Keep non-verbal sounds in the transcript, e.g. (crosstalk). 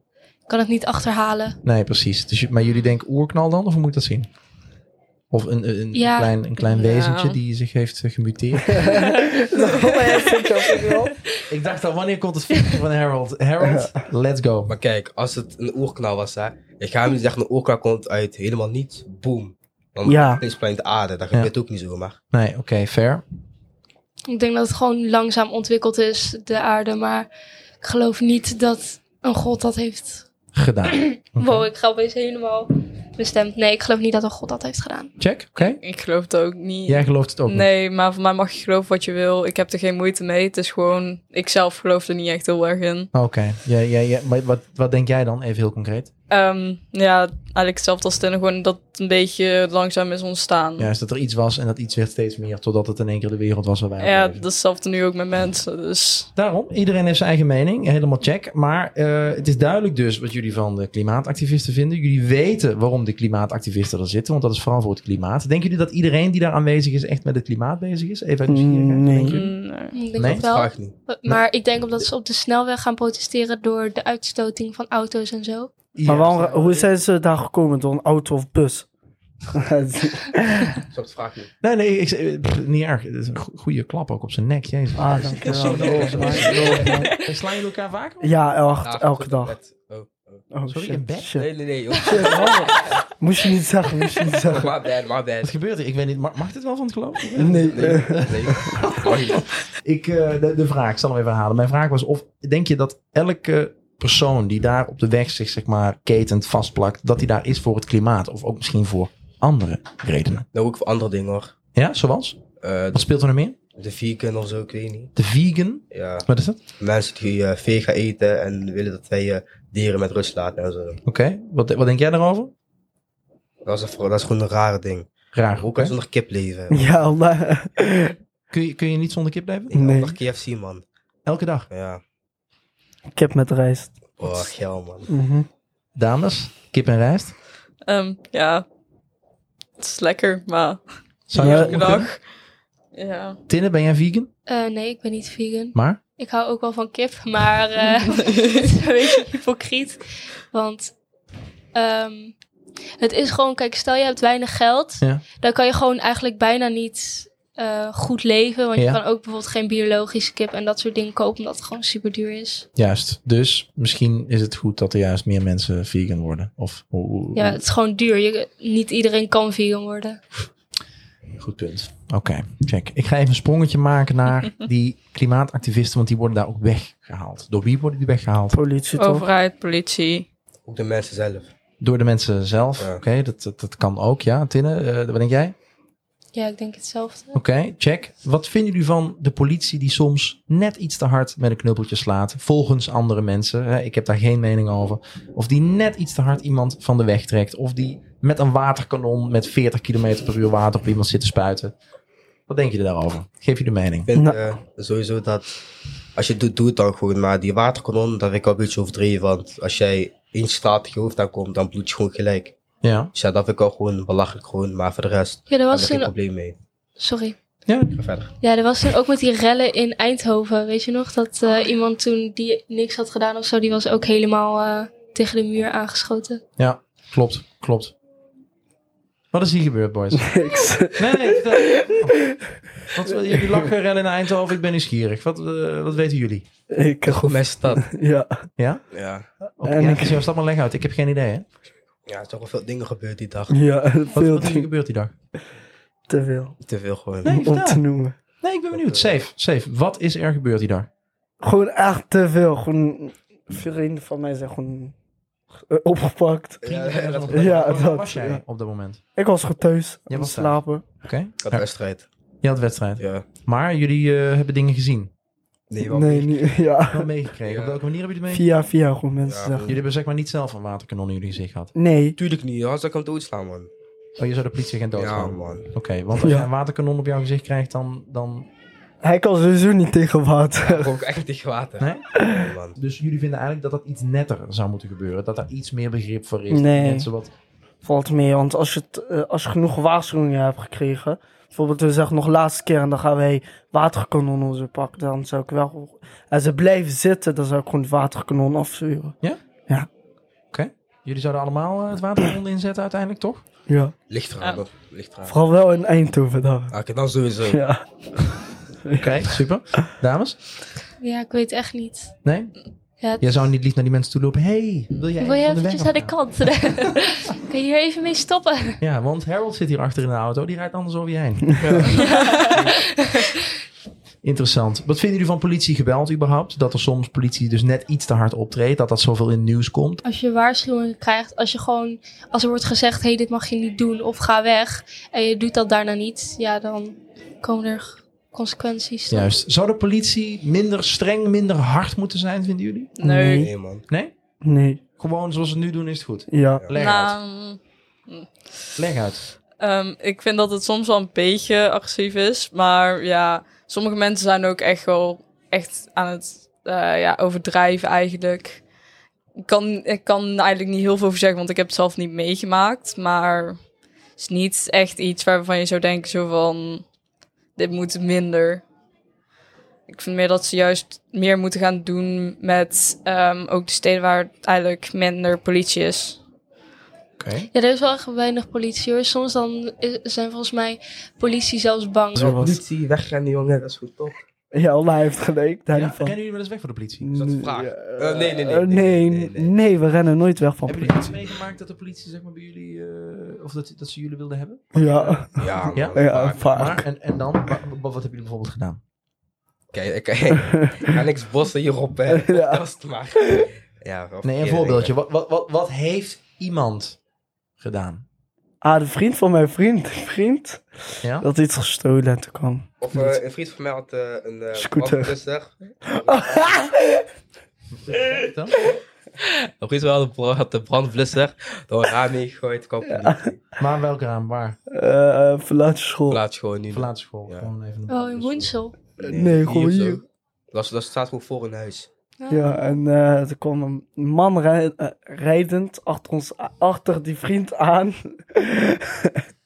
ik kan het niet achterhalen. Nee, precies. Dus, je- maar jullie denken oerknal dan, of hoe moet ik dat zien? Of een, een, een Ja. klein, een klein Ja. wezentje die zich heeft eh, gemuteerd. (laughs) ik dacht al, wanneer komt het filmpje van Harold? Harold, let's go. Maar kijk, als het een oerknal was, hè, ik ga hem niet zeggen, een oerknal komt uit helemaal niets, boom. Dan Ja. is planeet de aarde, dat Ja. gebeurt ook niet zomaar. Nee, oké, fair. Ik denk dat het gewoon langzaam ontwikkeld is, de aarde. Maar ik geloof niet dat een god dat heeft. Gedaan. Oké. Wow, ik ga opeens helemaal bestemd. Nee, ik geloof niet dat een god dat heeft gedaan. Check, oké. Ik geloof het ook niet. Jij gelooft het ook niet. nee, maar voor mij mag je geloven wat je wil. Ik heb er geen moeite mee. Het is gewoon, ik zelf geloof er niet echt heel erg in. Ah, Oké, ja, ja, ja. maar wat, wat denk jij dan, even heel concreet? Ehm, ja, eigenlijk hetzelfde als Tinder, gewoon dat het een beetje langzaam is ontstaan. Ja, Juist dat er iets was en dat iets werd steeds meer totdat het in één keer de wereld was waar wij op dat is leven. hetzelfde nu ook met mensen, dus... Daarom, iedereen heeft zijn eigen mening, helemaal check. Maar eh, het is duidelijk dus wat jullie van de klimaatactivisten vinden. Jullie weten waarom de klimaatactivisten er zitten, want dat is vooral voor het klimaat. Denken jullie dat iedereen die daar aanwezig is echt met het klimaat bezig is? Even uit nieuwsgierigheid, Nee. denk je? mm, nee. Ik denk Nee, dat Dat wel. vraag ik niet. Maar ik denk omdat ze op de snelweg gaan protesteren door de uitstoting van auto's en zo. Maar waarom, hoe zijn ze daar gekomen? Door een auto of (laughs) bus? Ah, Snap de vraag niet. Nee, nee, ik, eh, pff, niet erg. Het is een go- goede klap ook op zijn nek, jezus. Oh, ah, dankjewel. Zo, (laughs) Lord, man. Lord, man. Slaan jullie elkaar vaker? Ja, elk- elke dag. Met- oh, oh. Oh, Sorry, shit, een bed? shit. nee, nee. (laughs) Shit, man. moest je niet zeggen, moest je niet my (laughs) zeggen. bad, my Wat bad. gebeurt er? Ik weet niet. Mag, mag dit wel van het geloof? Nee, Nee, eh, nee. Mag niet. Ik, eh, de, de vraag, ik zal hem even herhalen. Mijn vraag was of denk je dat elke persoon die daar op de weg zich zeg maar ketent vastplakt, dat die daar is voor het klimaat of ook misschien voor andere redenen? Nou, ook voor andere dingen hoor. Ja, zoals? Eh, Wat speelt er nog meer? de vegan of zo, ik weet niet. De vegan. Ja, Wat is dat? mensen die eh vegan eten en willen dat wij eh, dieren met rust laten en zo. Oké, wat, wat denk jij daarover? Dat is, een- dat is gewoon een rare ding. Raar. Hoe oké. kan zonder kip leven? ja, Allah. Kun, je, kun je niet zonder kip blijven? Ik nee. Nee. nog KFC, man. Elke dag. Ja. (laughs) Ik heb met rijst. Oh, geil, man. Mhm. Dames, kip en rijst. Ehm, ja, het is lekker, maar Zou je Ja. zonder kunnen? (laughs) dag. Ja. Tinne, ben jij vegan? Eh, nee, ik ben niet vegan. Maar? Ik hou ook wel van kip, maar eh, (laughs) het is (laughs) een beetje hypocriet. Want ehm, het is gewoon, kijk, stel je hebt weinig geld, Ja. dan kan je gewoon eigenlijk bijna niet eh, goed leven. Want Ja. je kan ook bijvoorbeeld geen biologische kip en dat soort dingen kopen, omdat het gewoon super duur is. Juist. Dus misschien is het goed dat er juist meer mensen vegan worden. Of hoe- hoe- Ja, het is gewoon duur. Je, niet iedereen kan vegan worden. Goed punt. Oké, check. Ik ga even een sprongetje maken naar die klimaatactivisten, want die worden daar ook weggehaald. Door wie worden die weggehaald? Politie toch? Overheid, politie. Ook de mensen zelf. Door de mensen zelf. Oké, Ja. dat, dat, dat kan ook, ja. Tinne, eh, wat denk jij? Ja, ik denk hetzelfde. Oké, check. Wat vinden jullie van de politie die soms net iets te hard met een knuppeltje slaat, volgens andere mensen? Hè? Ik heb daar geen mening over. Of die net iets te hard iemand van de weg trekt. Of die met een waterkanon met 40 km per uur water op iemand zit te spuiten. Wat denk je daarover? Geef je de mening. Ik vind Nou. eh, sowieso dat als je het doet, doe het dan gewoon. Maar die waterkanon, daar vind ik al een beetje overdreven. Want als jij één straat je hoofd aankomt, dan bloed je gewoon gelijk. Ja. Dus ja, dat vind ik al gewoon belachelijk gewoon. Maar voor de rest, Ja, er daar nou heb ik was geen toen... probleem mee. Sorry. Ja, Ga (laughs) verder. Ja, er was toen ook met die rellen in Eindhoven, weet je nog? Dat eh, iemand toen die niks had gedaan of zo, die was ook helemaal eh, tegen de muur aangeschoten. Ja, klopt, klopt. Wat is hier gebeurd, boys? Niks. (laughs) Nee, nee, vertel. Wat, jullie lachen rennen in Eindhoven, ik ben nieuwsgierig. Wat, eh, wat weten jullie? (laughs) Ik heb Goed mensen dat. Ja. Ja? Ja. Oké, En ja, ik- ik zie stap maar leg uit. Ik heb geen idee, hè? ja, er is toch wel veel dingen gebeurd die dag. Ja, Wat, veel wat is er te, gebeurd die dag? te veel Te veel gewoon. Nee, om te vertel. noemen. Nee, ik ben benieuwd. eh, Safe, safe. Wat is er gebeurd die dag? Gewoon echt te veel. Gewoon vrienden van mij zijn gewoon eh, opgepakt. Ja, Vrienden, dat- waar- ja, waar dat- was jij ja. op dat moment? Ik was gewoon thuis Jij aan het was thuis. slapen. Oké. Dat Ja, wedstrijd. je had wedstrijd. Ja. Maar jullie eh, hebben dingen gezien. Nee, wel Nee, niet, (laughs) ja. Wel meegekregen. Ja. Op welke manier hebben jullie het mee? Via, via gewoon mensen Ja, zeggen. Jullie hebben zeg maar niet zelf een waterkanon in jullie gezicht gehad. Nee, Tuurlijk niet, anders kan ik hem doodslaan, man. Oh, je zou de politieagent ja, doodslaan. man. Oké, want als Ja. je een waterkanon op jouw gezicht krijgt, dan, dan hij kan sowieso niet tegen water. Ik ook echt tegen water. Nee? Nee, man. Dus jullie vinden eigenlijk dat dat iets netter zou moeten gebeuren. Dat daar iets meer begrip voor is. Dat Nee. Mensen wat... Valt mee, want als je, het, eh, als je genoeg waarschuwingen hebt gekregen... Bijvoorbeeld, we zeggen nog laatste keer en dan gaan wij waterkanonnen zo pakken. Dan zou ik wel... En ze blijven zitten, dan zou ik gewoon het waterkanon afzuren. Jullie zouden allemaal eh, het waterkanon inzetten uiteindelijk, toch? Ja, Ligt eraan, dat- ligt eraan. vooral wel in Eindhoven dan. Ah, Oké, dan sowieso. Ja. Oké, super. Dames? Ja, ik weet echt niet. Nee? Ja, het- Jij zou niet lief naar die mensen toe lopen. hey, wil jij Wil je even van de weg eventjes aan de afgaan? kant? (laughs) kan je hier even mee stoppen? Ja, want Harold zit hier achter in de auto. Die rijdt anders over je heen. Interessant. Wat vinden jullie van politiegebeld überhaupt? Dat er soms politie dus net iets te hard optreedt. Dat dat zoveel in het nieuws komt. Als je waarschuwingen krijgt, als je gewoon, als er wordt gezegd, hé, hey, dit mag je niet doen of ga weg. En je doet dat daarna niet, ja, dan komen er consequenties. toch? Juist. Zou de politie minder streng, minder hard moeten zijn, vinden jullie? Nee. Nee. Nee, man. Nee? Nee, Gewoon zoals ze het nu doen is het goed. ja. Leg uit. Nou, Leg uit. ehm, ik vind dat het soms wel een beetje agressief is. Maar ja, sommige mensen zijn ook echt wel echt aan het eh, ja, overdrijven eigenlijk. Ik kan, ik kan eigenlijk niet heel veel over zeggen, want ik heb het zelf niet meegemaakt. Maar het is niet echt iets waarvan je zou denken zo van, dit moet minder. Ik vind meer dat ze juist meer moeten gaan doen met ehm, ook de steden waar eigenlijk minder politie is. Oké. Ja, er is wel echt weinig politie hoor. Soms dan is- zijn volgens mij politie zelfs bang. Zo wat. Politie, wegrennen, jongen, dat is goed toch? Ja, Allah heeft gelijk. Daar Ja? niet van. Rennen jullie wel eens weg voor de politie? Is dat de vraag? Ja, Eh, nee, nee, nee, nee, eh, nee, nee, nee. nee, we rennen nooit weg van Hebben jullie iets politie. meegemaakt dat de politie zeg maar bij jullie, eh, of dat, dat ze jullie wilden hebben? Ja, Ja, man, Ja? (laughs) ja, maar- Maar, vaak. en, en dan, Wa- wa- wat hebben jullie bijvoorbeeld gedaan? Kijk, kijk. Ga niks bossen hierop, hè. Ja. (laughs) Dat is het maar. Ja, wel Nee, een verkeerde voorbeeldje. Wat, wat, wat, wat heeft iemand gedaan? Ah, de vriend van mijn vriend. (laughs) Vriend. Ja? Dat iets gestolen en toen kwam. dingen. Of eh, een vriend van mij had eh, een... eh, Scooter. brandblusser. Dan? Een vriend van mij had een bra- had een brandblusser. Door een raam gegooid, kwam politie. Maar welk raam? Waar? Eh, eh, verlaat je school. Plaats gewoon nu. Verlaat school. Ja. Gewoon even een- Oh, in Woensel. Nee, gewoon of zo. hier. Dat, is- dat staat gewoon voor een huis. Ja, en eh, er kwam een man rij- eh, rijdend achter, ons, achter die vriend aan. En